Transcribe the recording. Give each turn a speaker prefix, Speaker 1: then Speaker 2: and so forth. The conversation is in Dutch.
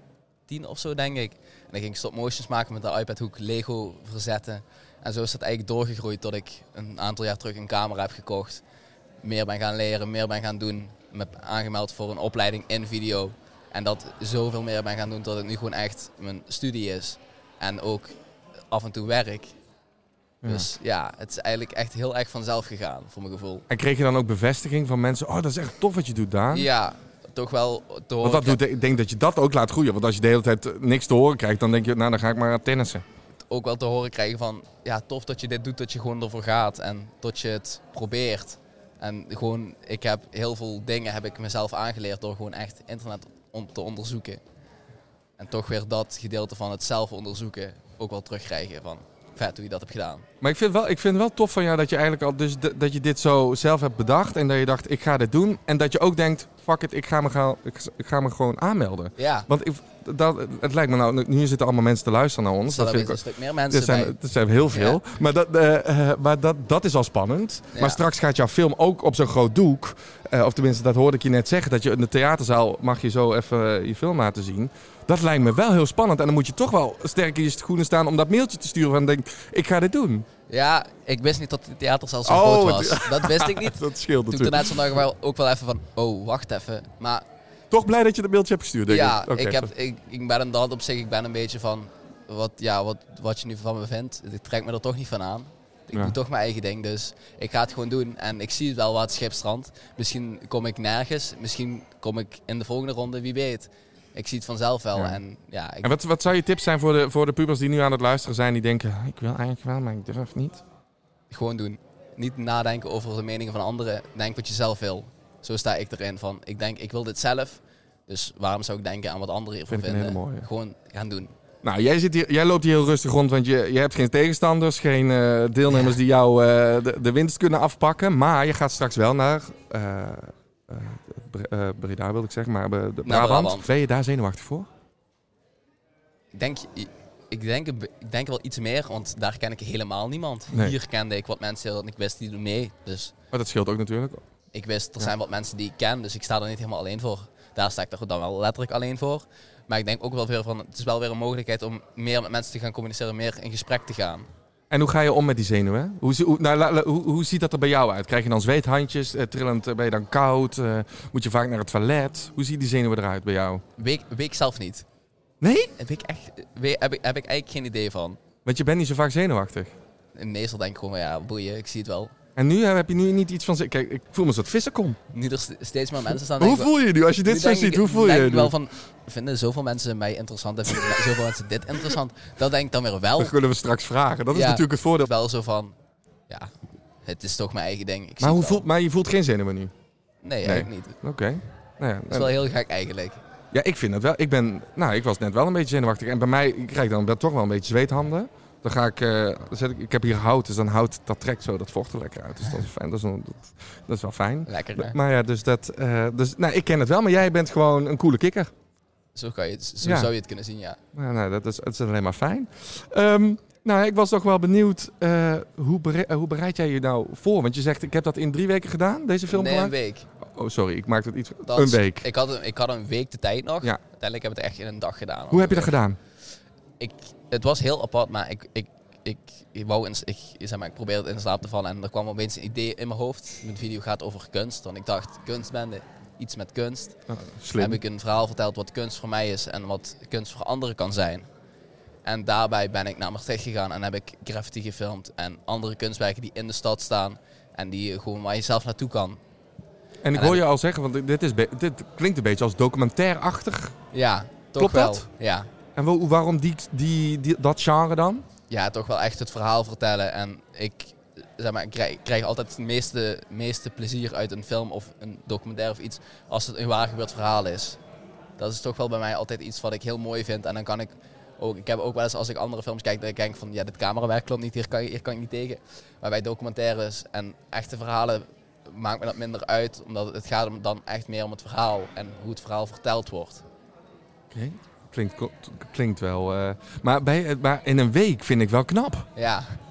Speaker 1: tien of zo denk ik. En dan ging ik stop motions maken met de iPad hoe ik Lego verzetten. En zo is dat eigenlijk doorgegroeid tot ik een aantal jaar terug een camera heb gekocht. Meer ben gaan leren, meer ben gaan doen. Me heb aangemeld voor een opleiding in video. En dat zoveel meer ben gaan doen dat het nu gewoon echt mijn studie is. En ook af en toe werk.
Speaker 2: Ja.
Speaker 1: Dus ja, het is eigenlijk echt heel erg vanzelf gegaan, voor mijn gevoel.
Speaker 2: En kreeg je dan ook bevestiging van mensen, oh, dat is echt tof wat je doet, Daan?
Speaker 1: Ja, toch wel door.
Speaker 2: Want dat doet, ik denk dat je dat ook laat groeien. Want als je de hele tijd eh, niks te horen krijgt, dan denk je, nou, dan ga ik maar aan tennissen.
Speaker 1: ook wel te horen krijgen van ja, tof dat je dit doet, dat je gewoon ervoor gaat en dat je het probeert. En gewoon, ik heb heel veel dingen heb ik mezelf aangeleerd door gewoon echt internet om te onderzoeken. En toch weer dat gedeelte van het zelf onderzoeken ook wel terugkrijgen van vet hoe je dat hebt gedaan.
Speaker 2: Maar ik vind, wel, ik vind wel tof van jou dat je eigenlijk al, dus d- dat je dit zo zelf hebt bedacht. En dat je dacht, ik ga dit doen. En dat je ook denkt, fuck it, ik ga me, gaan, ik, ik ga me gewoon aanmelden.
Speaker 1: Ja,
Speaker 2: Want ik, dat, het lijkt me nou, nu zitten allemaal mensen te luisteren naar ons.
Speaker 1: er zijn
Speaker 2: vind ik
Speaker 1: dus een stuk meer
Speaker 2: Er
Speaker 1: mensen
Speaker 2: zijn,
Speaker 1: bij.
Speaker 2: er zijn heel veel. Maar, dat, eh, eh, maar dat, dat is al spannend.
Speaker 1: Ja.
Speaker 2: Maar straks gaat jouw film ook op zo'n groot doek. eh, of tenminste, dat hoorde ik je net zeggen. Dat je in de theaterzaal mag je zo even eh, je film laten zien. Dat lijkt me wel heel spannend. En dan moet je toch wel sterk in je schoenen staan om dat mailtje te sturen. Van denk, ik ga dit doen.
Speaker 1: Ja, ik wist niet dat de theaterzaal zo
Speaker 2: Oh,
Speaker 1: groot was. Dat wist ik niet.
Speaker 2: Dat scheelt
Speaker 1: Toen ik
Speaker 2: natuurlijk.
Speaker 1: daarna zondag wel, ook wel even van, oh, wacht even. Maar
Speaker 2: Toch blij dat je dat mailtje hebt gestuurd, denk
Speaker 1: ja,
Speaker 2: ik. Oké,
Speaker 1: ik, heb,
Speaker 2: zo.
Speaker 1: ik, ik ben hem dat op zich, ik ben een beetje van wat, ja, wat, wat je nu van me vindt. Ik trek me er toch niet van aan. Ik
Speaker 2: Ja.
Speaker 1: doe toch mijn eigen ding, dus ik ga het gewoon doen. En ik zie wel wat schip strandt. Misschien kom ik nergens, misschien kom ik in de volgende ronde, wie weet. Ik zie het vanzelf wel.
Speaker 2: Ja.
Speaker 1: En, ja, ik,
Speaker 2: En wat, wat zou je tips zijn voor de, voor de pubers die nu aan het luisteren zijn? Die denken, ik wil eigenlijk wel, maar ik durf niet.
Speaker 1: Gewoon doen. Niet nadenken over de meningen van anderen. Denk wat je zelf wil. Zo sta ik erin van, ik denk, ik wil dit zelf. Dus waarom zou ik denken aan wat anderen hiervan
Speaker 2: Vind ik een
Speaker 1: vinden?
Speaker 2: hele mooie.
Speaker 1: Gewoon gaan doen.
Speaker 2: Nou, jij, zit hier, jij loopt hier heel rustig rond, want je, je hebt geen tegenstanders, geen eh, deelnemers die jou eh, de, de winst kunnen afpakken. Maar je gaat straks wel naar eh, eh, Bre- eh, Breda, wil ik zeggen, maar eh, de Brabant.
Speaker 1: Brabant.
Speaker 2: Ben je daar zenuwachtig voor?
Speaker 1: Ik denk, ik, denk, een be- ik denk wel iets meer, want daar ken ik helemaal niemand.
Speaker 2: Nee.
Speaker 1: Hier kende ik wat mensen en ik wist die doen mee. Dus
Speaker 2: Maar dat scheelt ook natuurlijk.
Speaker 1: ik wist, er
Speaker 2: Ja.
Speaker 1: zijn wat mensen die ik ken, dus ik sta er niet helemaal alleen voor. Daar sta ik er dan wel letterlijk alleen voor. Maar ik denk ook wel weer van, het is wel weer een mogelijkheid om meer met mensen te gaan communiceren, meer in gesprek te gaan.
Speaker 2: En hoe ga je om met die zenuwen? Hoe, zie- hoe, nou, la- la- hoe, hoe ziet dat er bij jou uit? Krijg je dan zweethandjes, eh, trillend, eh, ben je dan koud? eh, moet je vaak naar het toilet? Hoe zien die zenuwen eruit bij jou?
Speaker 1: Weet, weet ik zelf niet.
Speaker 2: Nee?
Speaker 1: Heb ik, echt, weet, heb, ik, heb ik eigenlijk geen idee van.
Speaker 2: Want je bent niet zo vaak zenuwachtig.
Speaker 1: En meestal denk ik gewoon, ja, boeien, ik zie het wel.
Speaker 2: En nu eh, heb je nu niet iets van... ze- Kijk, ik voel me een soort vissenkom.
Speaker 1: Nu er st- steeds meer mensen staan...
Speaker 2: Hoe
Speaker 1: denk ik wel-
Speaker 2: voel je je nu? Als je dit
Speaker 1: Nu
Speaker 2: zo
Speaker 1: denk
Speaker 2: ziet,
Speaker 1: ik-
Speaker 2: hoe voel je
Speaker 1: denk
Speaker 2: je
Speaker 1: ik
Speaker 2: nu?
Speaker 1: wel van, vinden zoveel mensen mij interessant en vinden zoveel mensen dit interessant? Dat denk ik dan weer wel.
Speaker 2: Dat kunnen we straks vragen. Dat is
Speaker 1: oh. Ja.
Speaker 2: natuurlijk het voordeel.
Speaker 1: Wel zo van, ja, het is toch mijn eigen ding. Ik zie
Speaker 2: Maar, hoe
Speaker 1: het wel.
Speaker 2: voelt, maar je voelt geen zenuwen nu?
Speaker 1: Nee, eigenlijk niet. Het
Speaker 2: Oké. Nou ja, eh,
Speaker 1: is wel heel gek eigenlijk.
Speaker 2: ja, ik vind dat wel. Ik, ben, nou, ik was net wel een beetje zenuwachtig. En bij mij ik krijg dan wel toch wel een beetje zweethanden. Dan ga ik, eh, zet ik, ik heb hier hout, dus dan hout, dat trekt zo dat vocht er lekker uit. Dus dat is fijn, dat is, een- dat, dat is wel fijn.
Speaker 1: Lekker, hè?
Speaker 2: Maar ja, dus dat, eh, dus, nou, ik ken het wel, maar jij bent gewoon een coole kikker.
Speaker 1: Zo, kan je het, zo
Speaker 2: Ja.
Speaker 1: zou je het kunnen zien, ja.
Speaker 2: Nou, nou, dat, is, dat is alleen maar fijn. Ehm, nou, ik was toch wel benieuwd, eh, hoe, bere- eh, hoe bereid jij je nou voor? Want je zegt, ik heb dat in drie weken gedaan, deze film
Speaker 1: nee, een
Speaker 2: gemaakt.
Speaker 1: week.
Speaker 2: Oh, sorry, ik maak het iets...
Speaker 1: Dat
Speaker 2: een
Speaker 1: is-
Speaker 2: week.
Speaker 1: Ik had, een- ik had een week de tijd nog.
Speaker 2: Ja.
Speaker 1: Uiteindelijk heb ik het echt in een dag gedaan.
Speaker 2: Hoe heb je dat gedaan?
Speaker 1: ik, het was heel apart, maar ik, ik, ik, ik wou eens, ik, zeg maar, ik probeerde in slaap te vallen en er kwam opeens een idee in mijn hoofd. Mijn video gaat over kunst, want ik dacht, kunstbende, iets met kunst.
Speaker 2: Nou, Slim.
Speaker 1: Heb ik een verhaal verteld wat kunst voor mij is en wat kunst voor anderen kan zijn. En daarbij ben ik naar Maastricht gegaan en heb ik graffiti gefilmd en andere kunstwerken die in de stad staan en die je gewoon waar je zelf naartoe kan.
Speaker 2: en ik
Speaker 1: en
Speaker 2: hoor
Speaker 1: heb
Speaker 2: je al zeggen, want dit, is be- dit klinkt een beetje als documentairachtig.
Speaker 1: Ja, toch
Speaker 2: Klopt
Speaker 1: wel.
Speaker 2: dat?
Speaker 1: Ja.
Speaker 2: En wo- waarom die, die, die- dat genre dan?
Speaker 1: ja, toch wel echt het verhaal vertellen. En ik, zeg maar, ik krijg, ik krijg altijd het meeste, meeste plezier uit een film of een documentaire of iets als het een waar gebeurd verhaal is. Dat is toch wel bij mij altijd iets wat ik heel mooi vind. En dan kan ik ook, ik heb ook wel eens als ik andere films kijk, dat ik denk van ja, dit camerawerk klopt niet, hier kan, je- hier kan ik niet tegen. Maar bij documentaires en echte verhalen maakt me dat minder uit, omdat het gaat om- dan echt meer om het verhaal en hoe het verhaal verteld wordt.
Speaker 2: Klinkt, klinkt wel. eh, maar, bij, maar in een week vind ik wel knap.
Speaker 1: Ja,